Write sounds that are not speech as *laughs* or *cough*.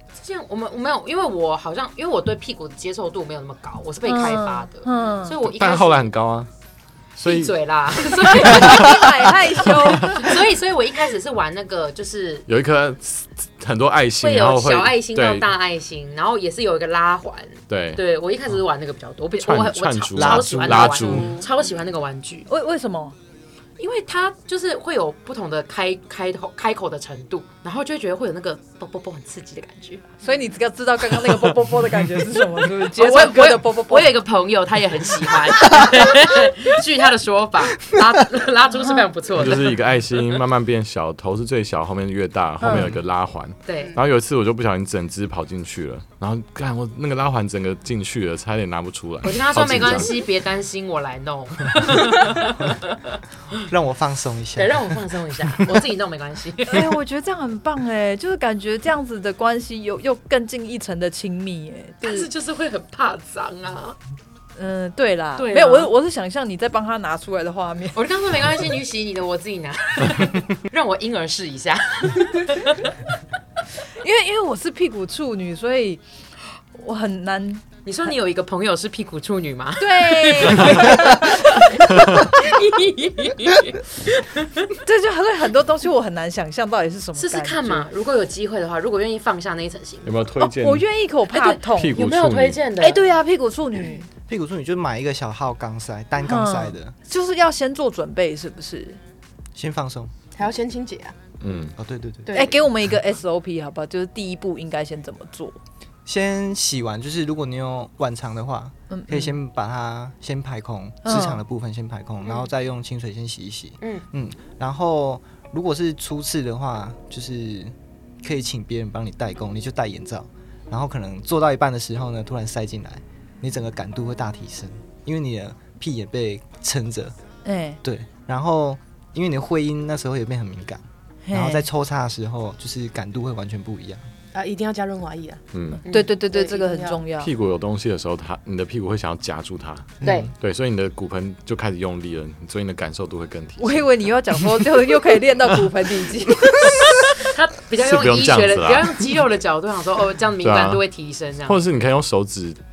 这样我们我没有，因为我好像因为我对屁股的接受度没有那么高，我是被开发的，嗯， *laughs* 所以我一开但始后来很高啊，所闭以嘴 *laughs* 啦！太哎害羞，所以，所以我一开始是玩那个，就是有一颗很多爱心，会然后有会小爱心到对大爱心，然后也是有一个拉环。对对我一开始是玩那个比较多，我比我串我串超珠超喜欢那拉个玩珠具，超喜欢那个玩具， *laughs* 为为什么？因为它就是会有不同的开开头开口的程度，然后就会觉得会有那个啵啵啵很刺激的感觉。所以你只要知道刚刚那个啵啵啵的感觉是什么，是不是？节我奏歌的啵啵啵我有，一个朋友，他也很喜 *laughs* 欢。据他的说法，拉拉珠是非常不错的。就是一个爱心慢慢变小，头是最小，后面越大，后面有一个拉环。对，然后有一次我就不小心整只跑进去了，然后看我那个拉环整个进去了，差点拿不出来。我就跟他说好紧没张关，系，别担心，我来弄。让我放松一下对，。让我放松一 *laughs* 下，我自己弄没关系。 *laughs* 哎、我觉得这样很棒哎、就是感觉这样子的关系有又更进一层的亲密哎、但是就是会很怕脏啊。嗯，对啦，对啊没有我我是想象你在帮他拿出来的画面，我就刚说没关系，你洗你的，我自 *laughs* 己拿，让我婴儿试一下。因为因为我是屁股处女，所以我很难？你说你有一个朋友是屁股处女 *laughs* 吗对，这就所以很多东西我很难想象到底是什么，试试看。嘛，如果有机会的话，如果愿意放下那一层心，有没有推哦，荐？我愿意，可我怕哎对痛。屁股有没有处女推荐的？哎、对呀、啊，屁股处女屁股处女就买一个小号钢塞，单钢塞的，就是要先做准备，是不是？先放松。还要先清洁啊。嗯，哦，对对对，对，哎、给我们一个 SOP 好不好？就是第一步应该先怎么做？先洗完，就是如果你有晚肠的话，嗯，可以先把它先排空，嗯市场的部分先排空，然后再用清水先洗一洗。嗯嗯嗯，然后如果是初次的话，就是可以请别人帮你代工，你就戴眼罩，然后可能做到一半的时候呢，突然塞进来，你整个感度会大提升，因为你的屁眼被撑着，哎、对，然后因为你的会阴那时候也变很敏感，嘿然后在抽插的时候，就是感度会完全不一样。啊，一定要加润滑液啊。嗯，嗯对对对对，对这个一很定要重要。屁股有东西的时候，它你的屁股会想要夹住它，对，对，所以你的骨盆就开始用力了，所以你的感受度会更提我升。以为你又要讲说，就又可以练到骨盆底肌，他比较是不用用医学的，这样子啦啊比较用肌肉的角度想说，哦，这样敏感度会提升，这样或。者是你可以用手指